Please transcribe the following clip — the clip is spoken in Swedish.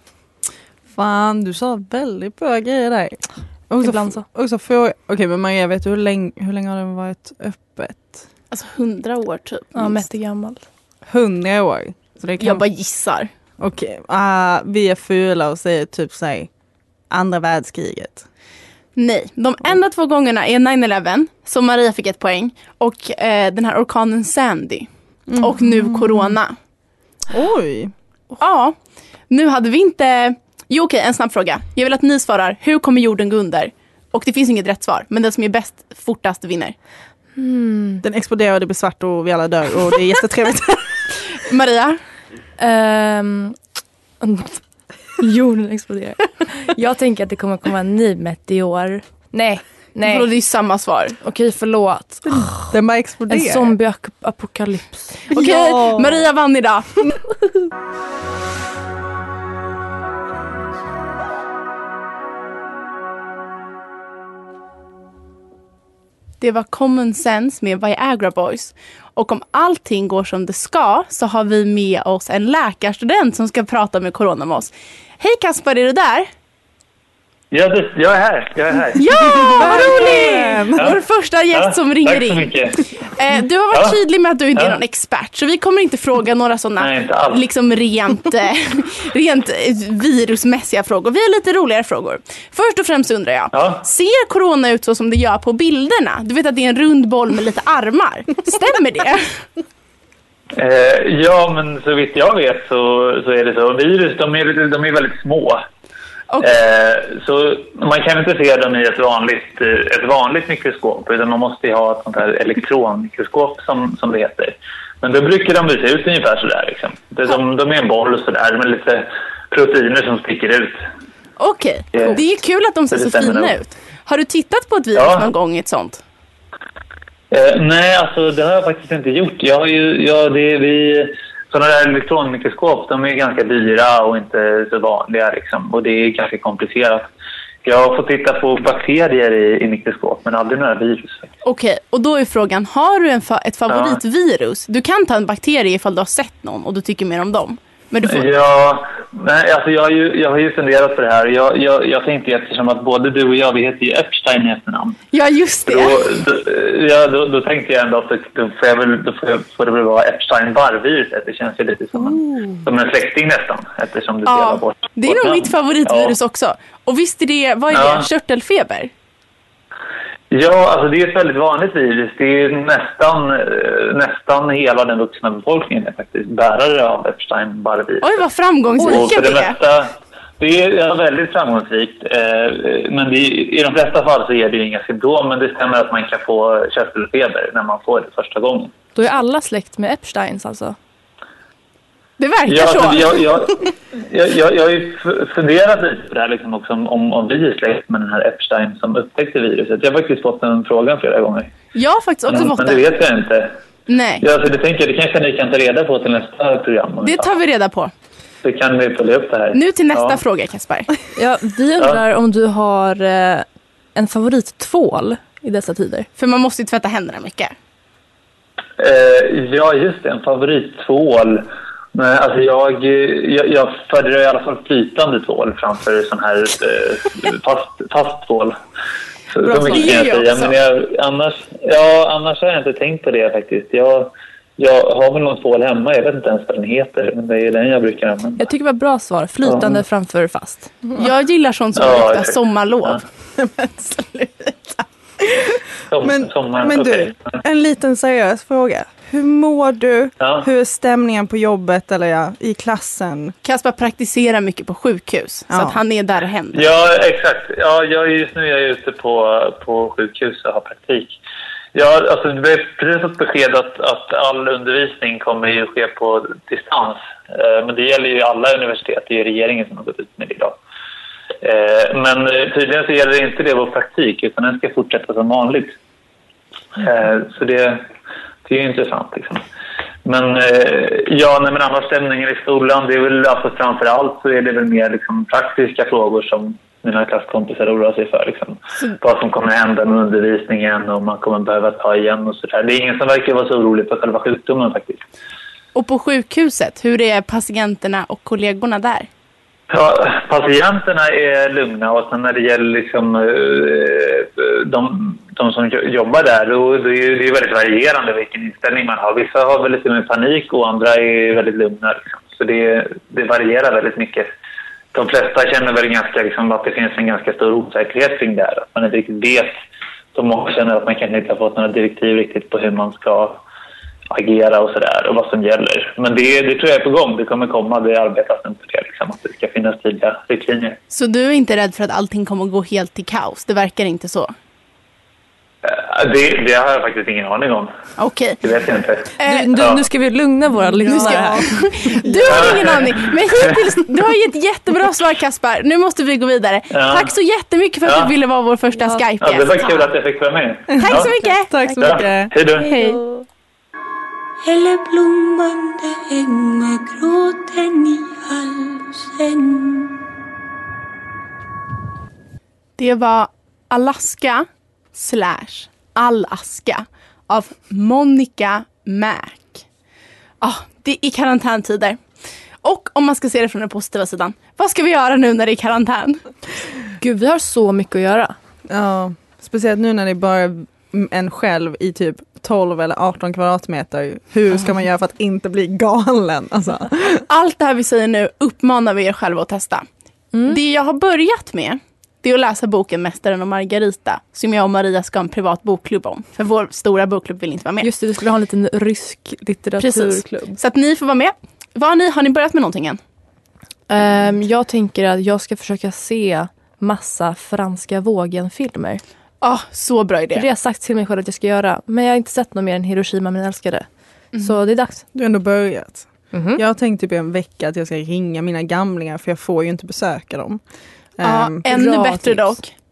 Fan, du sa väldigt bra grejer där. Och så, Ibland så. och så fråga, okej men Maria vet du hur länge, hur länge har den varit öppet? Alltså hundra år typ. Ja, Mette gammal. Hundra år. Så det kan, Jag bara gissar. Okej, ah, vi är fula och säger typ såhär andra världskriget. Nej, de enda två gångerna är 9-11, som Maria fick ett poäng, och eh, den här orkanen Sandy. Mm. Och nu corona. Oj! Ja, nu hade vi inte... Jo okej, en snabb fråga. Jag vill att ni svarar, hur kommer jorden gå under? Och det finns inget rätt svar, men den som är bäst fortast vinner. Hmm. Den exploderar och det blir svart och vi alla dör och det är jättetrevligt. Maria, Ehm, jorden exploderar. Jag tänker att det kommer komma en ny meteor. Nej, nej. Vadå, det är ju samma svar. Okej, förlåt. den bara En exploderar. zombieapokalyps. Okej, Ja. Maria vann idag. Det var Common Sense med Viagra Boys. Och om allting går som det ska så har vi med oss en läkarstudent som ska prata med corona med oss. Hej Kaspar, är du där? Ja, det, jag är här. Jag är här. Ja, vad roligt! Ja. Vår första gäst Ja, som ringer Tack så in. mycket. Eh, du har varit Ja. tydlig med att du inte är Ja. någon expert, så vi kommer inte fråga några Nej, inte sådana alls. liksom rent, eh, rent eh, virusmässiga frågor. Vi har lite roligare frågor. Först och främst undrar jag, Ja. ser corona ut så som det gör på bilderna? Du vet att det är en rund boll med lite armar. Stämmer det? Eh, ja, men så vitt jag vet så, så är det så. Virus, de är, de är väldigt små. Och, Eh, så man kan inte se dem i ett vanligt, eh, ett vanligt mikroskop utan man måste ju ha ett sånt här elektronmikroskop som, som det heter. Men då brukar de se ut ungefär sådär. Liksom. Det är som, de är en boll sådär med lite proteiner som sticker ut. Okej, Eh, det är kul att de ser det så stämmer fina nog. ut. Har du tittat på ett virus Ja. någon gång i ett sånt? Eh, nej, alltså det har jag faktiskt inte gjort. Jag har ju, ja, det, vi, sådana där elektronmikroskop de är ju ganska dyra och inte så vanliga. Liksom, och det är ganska komplicerat. Jag har fått titta på bakterier i, i mikroskop, men aldrig några virus. faktiskt. Okej, och då är frågan, har du en fa- ett favoritvirus? Du kan ta en bakterie ifall du har sett någon och du tycker mer om dem. Men du får... Ja, nej, alltså jag, har ju, jag har ju funderat på det här. Jag, jag, jag tänkte eftersom att både du och jag, vi heter ju Epstein i efternamn. Ja, just Då, det. då, ja, då, då tänkte jag ändå att det- då får, jag väl, då får, jag, får det väl vara Epstein varvviruset. Det känns ju lite som en, som en släkting nästan eftersom det delar Ja, bort. det är bort nog namn. mitt favoritvirus Ja. också. Och visst är det, vad är Ja. det, körtelfeber? Ja, alltså det är ett väldigt vanligt virus. Det är nästan, eh, nästan hela den vuxna befolkningen är faktiskt bärare av Epstein Barr-viruset. Oj, vad framgångsrika Och för vi det är. mesta, det är ja, väldigt framgångsrikt. eh, Men det, är- i de flesta fall så är det ju inga symptom, men det stämmer att man kan få körtelfeber när man får det första gången. Då är alla släkt med Epsteins alltså. Det verkar Ja, så. alltså, jag, jag, jag, jag, jag har ju f- funderat lite på det här liksom också, om- om, om vi är släkt med den här Epstein som upptäckte viruset. Jag har faktiskt fått den frågan flera gånger. Jag har faktiskt också Men, fått men det det. vet jag inte. Nej, Ja, alltså, det tänker jag, det kanske ni kan ta reda på till nästa program. det tar vi reda på. Så kan vi följa upp det här. Nu till nästa Ja. fråga, Kasper. Ja, vi undrar om du har eh, en favorittvål i dessa tider. För man måste ju tvätta händerna mycket. Eh, ja, just det. En favorittvål. Nej, alltså jag, eh, jag, jag föredrar i alla fall flytande tvål framför sån här eh, fast, fast tvål. Så, Bra så mycket svar. E kan Det gör jag jag säga. Men jag, annars, ja, annars har jag inte tänkt på det faktiskt. Jag, jag har väl någon tvål hemma. Jag vet inte ens vad den heter. Men det är den jag brukar använda. Jag tycker det var ett bra svar. Flytande framför fast. Jag gillar sånt som Ja, luktar exakt. sommarlov. Som, Men, sommar- men du, okej. en liten seriös fråga. Hur mår du? Ja. Hur är stämningen på jobbet eller ja, i klassen? Kaspar praktiserar mycket på sjukhus. Ja. Så att han är där hem. Ja, exakt. Ja, jag, är- just nu är jag ute på, på sjukhus och har praktik. Ja, alltså, det blev precis fått besked att, att all undervisning kommer ju ske på distans. Eh, men det gäller ju alla universitet. Det är ju regeringen som har gått ut med det idag. Eh, men eh, tydligen så gäller det inte det vår praktik, utan den ska fortsätta som vanligt. Eh, så det, det är ju intressant. Liksom. Men eh, ja, nej, men annars stämningen i skolan, det är väl alltså framför allt så är det väl mer liksom, praktiska frågor som mina klasskompisar oroar sig för. Liksom. Vad som kommer hända med undervisningen och om man kommer behöva ta igen och sådär. Det är ingen som verkar vara så orolig för själva sjukdomen faktiskt. Och på sjukhuset, hur är patienterna och kollegorna där? Ja, patienterna är lugna och sen när det gäller liksom, eh, de, de som jo- jobbar där, då, det är ju- det är väldigt varierande vilken inställning man har. Vissa har väl lite mer panik och andra är väldigt lugna. Liksom. Så det, det varierar väldigt mycket. De flesta känner väl ganska, liksom, att det finns en ganska stor osäkerhet kring det här. Att man inte riktigt vet. De många känner att man kanske inte har fått några direktiv riktigt på hur man ska agera och sådär och vad som gäller. Men det, det tror jag är på gång. Det kommer komma. Det arbetas nu på det. Liksom, att det ska finnas tydliga riktlinjer. Så du är inte rädd för att allting kommer att gå helt till kaos? Det verkar inte så. Eh, Det, det har jag faktiskt ingen aning om. Okej. Det vet jag inte. Eh, Du, Ja. nu ska vi lugna våra lyssnare här. Du har ingen aning. Men hittills, du har gett jättebra svar Kaspar. Nu måste vi gå vidare. Ja. Tack så jättemycket för att Ja. du ville vara vår första Ja, det var Skype-gäst. kul att jag fick vara med. Tack så mycket. Tack så Ja, mycket. hej då. Hej. Eller blommande äng med gråten i halsen Det var Alaska slash Alaska av Monica Mac. Ah, det är karantäntider. Och om man ska se det från den positiva sidan, vad ska vi göra nu när det är karantän? Gud, vi har så mycket att göra. Ja, speciellt nu när det är bara en själv i typ 12 eller 18 kvadratmeter. Hur ska man göra för att inte bli galen? Alltså. Allt det här vi säger nu uppmanar vi er själva att testa. Mm. Det jag har börjat med det är att läsa boken Mästaren och Margarita som jag och Maria ska ha en privat bokklubb om. För vår stora bokklubb vill inte vara med. Just det, vi skulle ha en liten rysk Precis. litteraturklubb. Så att ni får vara med. Vad har, ni, har ni börjat med någonting än? Ehm, jag tänker att jag ska försöka se massa Franska vågen-filmer. Ah, så bra idé. För Det har jag sagt till mig själv att jag ska göra. Men jag har inte sett något mer än Hiroshima min älskade. Så det är dags. Du har ändå börjat. Jag tänkte typ i en vecka att jag ska ringa mina gamlingar för jag får ju inte besöka dem. Ja, Ehm, ännu bra bättre tips. dock.